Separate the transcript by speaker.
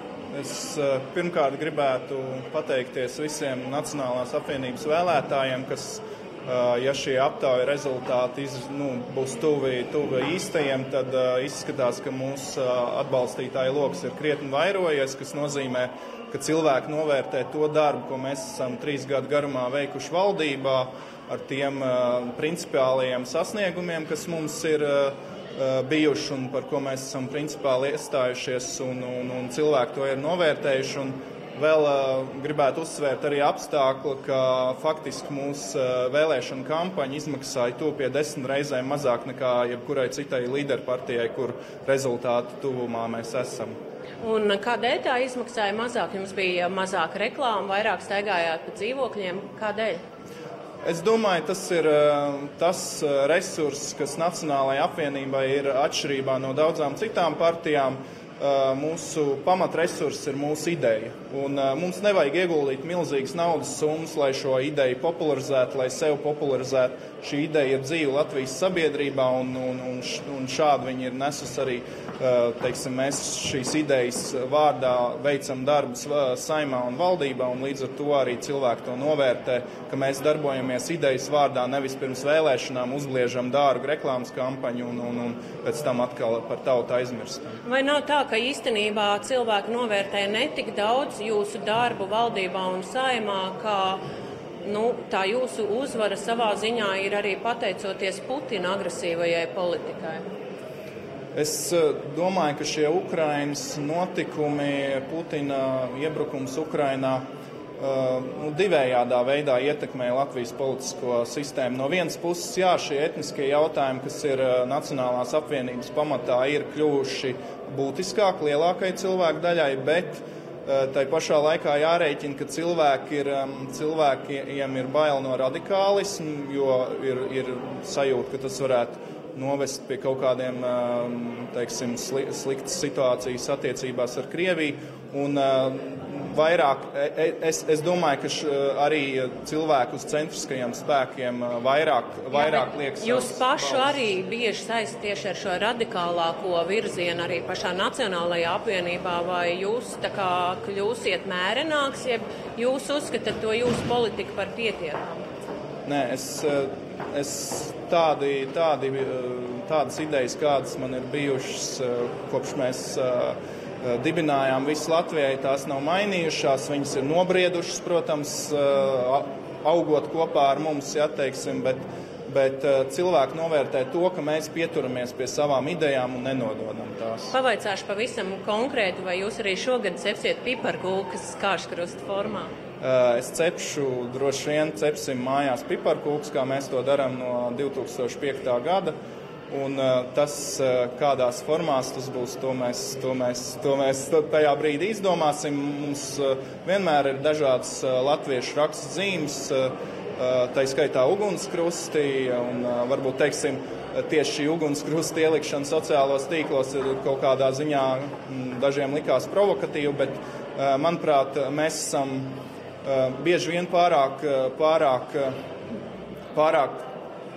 Speaker 1: Es eh, pirmkārt gribētu pateikties visiem Nacionālās apvienības vēlētājiem, kas ja šie aptaujas rezultāti iz, nu, būs tuvi, tuvi īstajiem, tad uh, izskatās, ka mūsu uh, atbalstītāju lokus ir krietni vairojies, kas nozīmē, ka cilvēki novērtē to darbu, ko mēs esam trīs gadu garumā veikuši valdībā, ar tiem uh, principiālajiem sasniegumiem, kas mums ir bijuši un par ko mēs esam principāli iestājušies, un, un, un cilvēki to ir novērtējuši. Un, Vēl uh, gribētu uzsvērt arī apstākli, ka faktiski mūsu uh, vēlēšana kampaņa izmaksāja to pie desmit reizēm mazāk nekā jebkurai citai līderpartijai, kur rezultātu tuvumā mēs esam.
Speaker 2: Un kādēļ tā izmaksāja mazāk? Jums bija mazāk reklāma, vairāk staigājāt pa dzīvokļiem. Kādēļ?
Speaker 1: Es domāju, tas ir tas resurss, kas Nacionālajai apvienībai ir atšķirībā no daudzām citām partijām. Mūsu pamatresurss ir mūsu ideja. Un, uh, mums nevajag ieguldīt milzīgas naudas summas, lai šo ideju popularizētu, lai sevi popularizētu. Šī ideja ir dzīva Latvijas sabiedrībā, un, un, un, un šādi viņi ir nesusi arī. Uh, teiksim, mēs šīs idejas vārdā veicam darbus saimā un valdībā, un līdz ar to arī cilvēki to novērtē, ka mēs darbojamies idejas vārdā, nevis pirms vēlēšanām uzliežam dārgu reklāmas kampaņu un, un, un pēc tam atkal par tautu aizmirstam.
Speaker 2: Vai nav tā, ka īstenībā cilvēki novērtē netik daudz jūsu darbu valdībā un saimā, kā nu, tā jūsu uzvara savā ziņā ir arī pateicoties Putina agresīvajai politikai?
Speaker 1: Es eh, domāju, ka šie Ukrainas notikumi, Putina iebrukums Ukrainā, Uh, divējādā veidā ietekmē Latvijas politisko sistēmu. No vienas puses, jā, šie etniskie jautājumi, kas ir uh, Nacionālās apvienības pamatā, ir kļuvuši būtiskāki lielākai cilvēku daļai, bet Eh, tai pašā laikā jārēķina, ka cilvēki ir, cilvēkiem ir bail no radikālismu, jo ir, ir sajūta, ka tas varētu novest pie kaut kādiem teiksim, sliktas situācijas attiecībās ar Krieviju. Un, vairāk, e, e, es, es domāju, ka š, arī cilvēku uz centriskajiem spēkiem vairāk, vairāk liekas.
Speaker 2: Jūs pašu balsts. arī bieži saistat tieši ar šo radikālāko virzienu arī pašā Nacionālajā apvienībā, vai jūs tā kā kļūsiet mērenāks, ja jūs uzskatāt to jūsu politiku par pietiekamu?
Speaker 1: Nē, es, es tādi, tādi, tādas idejas, kādas man ir bijušas kopš mēs dibinājām visu Latvijai, tās nav mainījušās. Viņas ir nobriedušas, protams, eh, augot kopā ar mums, ja teiksim, bet, bet eh, cilvēki novērtē to, ka mēs pieturamies pie savām idejām un nenododam tās.
Speaker 2: Pavaicāšu pavisam konkrēti, vai jūs arī šogad cepsiet piparkūkas kārškrustu formā?
Speaker 1: Es cepšu, droši vien cepsim mājās piparkūks, kā mēs to darām no 2005. gada. Un uh, tas, uh, kādās formās tas būs, to mēs, to mēs, to mēs tajā brīdī izdomāsim. Mums uh, vienmēr ir dažādas latviešu raksts zīmes, uh, tā skaitā ugunskrusti, un varbūt, teiksim, tieši šī ugunskrusta ielikšana sociālos tīklos ir kaut kādā ziņā mm, dažiem likās provokatīva, bet, manuprāt, mēs esam bieži vien pārāk, pārāk, pārāk